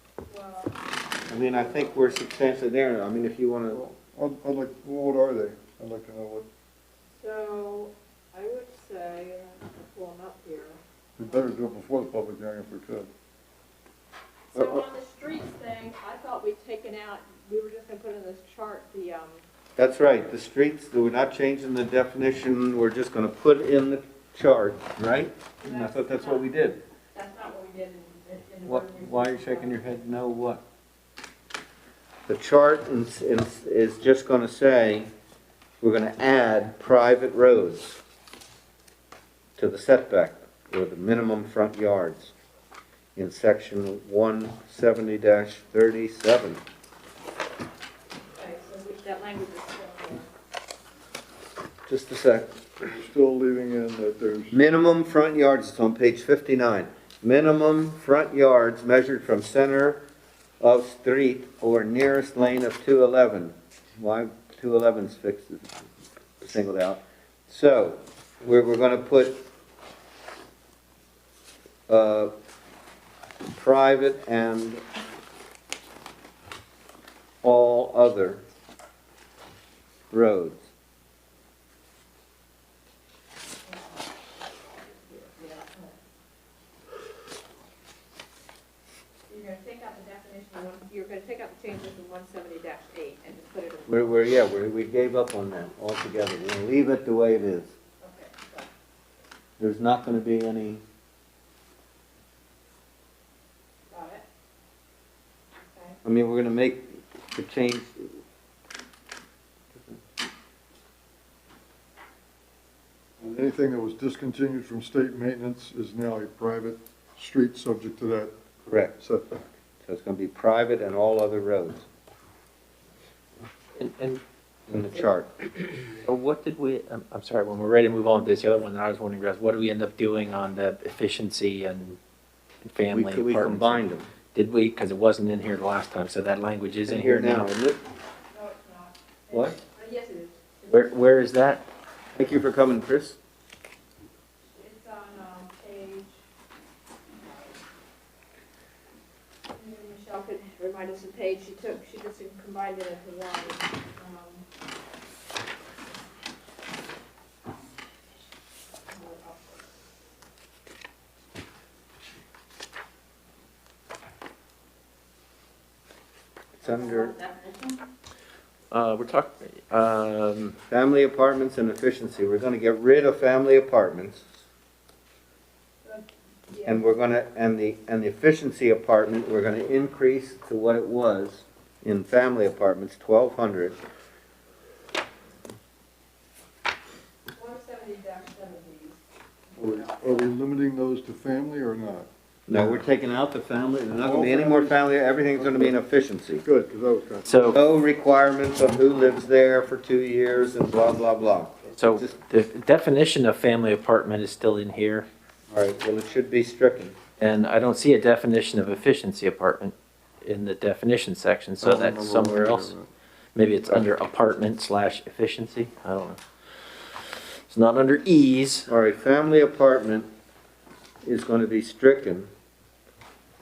Well, I mean, I think we're substantially there, I mean, if you wanna, I'd, I'd like, what are they? I'd like to know what, so I would say, I'm pulling up here. we better do it before the public hearing if we could. So Uh, uh. on the streets thing, I thought we'd taken out, we were just gonna put in this chart, the, um, that's right, the streets, we're not changing the definition, we're just gonna put in the chart, right? And I thought that's what we did. that's not what we did in, in the. What, ordinance. why are you shaking your head, no what? The chart is, is, is just gonna say, we're gonna add private roads to the setback, or the minimum front yards, in section one seventy thirty-seven. Okay, so we- that language is still there. Just a sec. We're Still leaving in that there's, Minimum front yards, it's on page fifty-nine. Minimum front yards measured from center of street or nearest lane of two eleven. Why, two eleven's fixed, singled out. So, we're, we're gonna put, uh, private and all other roads. You're gonna take out the definition of one, you're gonna take out the changes in one seventy eight and just put it in. We're, we're, yeah, we, we gave up on that altogether. We're gonna leave it the way it is. Okay, so, There's not gonna be any, got it? Okay, I mean, we're gonna make the change. anything that was discontinued from state maintenance is now a private street subject to that Correct. setback. So it's gonna be private and all other roads And, and in the chart. uh, what did we, I'm, I'm sorry, when we're ready to move on to this other one, that I was wondering, Russ, what did we end up doing on the efficiency and and We, family we apartments? combined them. Did we, because it wasn't in here the last time, so that language is It's in here now. isn't it? no, it's not. What? Uh, Yes, it is. It's- Where, where is that? Thank you for coming, Chris. It's on, um, page. Maybe Michelle could remind us of page she took, she just combined it into one. um, It's under Definition? Uh, we're talking, um, family apartments and efficiency. We're gonna get rid of family apartments. Yeah, And we're gonna, and the, and the efficiency apartment, we're gonna increase to what it was in family apartments, twelve hundred. one seventy dash seventy. Are we, are we limiting those to family or not? No, we're taking out the family, there's not gonna be any more family, everything's gonna be an efficiency. Good, because I was kind of, so, No requirements of who lives there for two years and blah, blah, blah. so the definition of family apartment is still in here, All right, well, it should be stricken. and I don't see a definition of efficiency apartment in the definition section, so that's somewhere else. Maybe it's under apartment slash efficiency, I don't know. It's not under ease, All right, family apartment is gonna be stricken.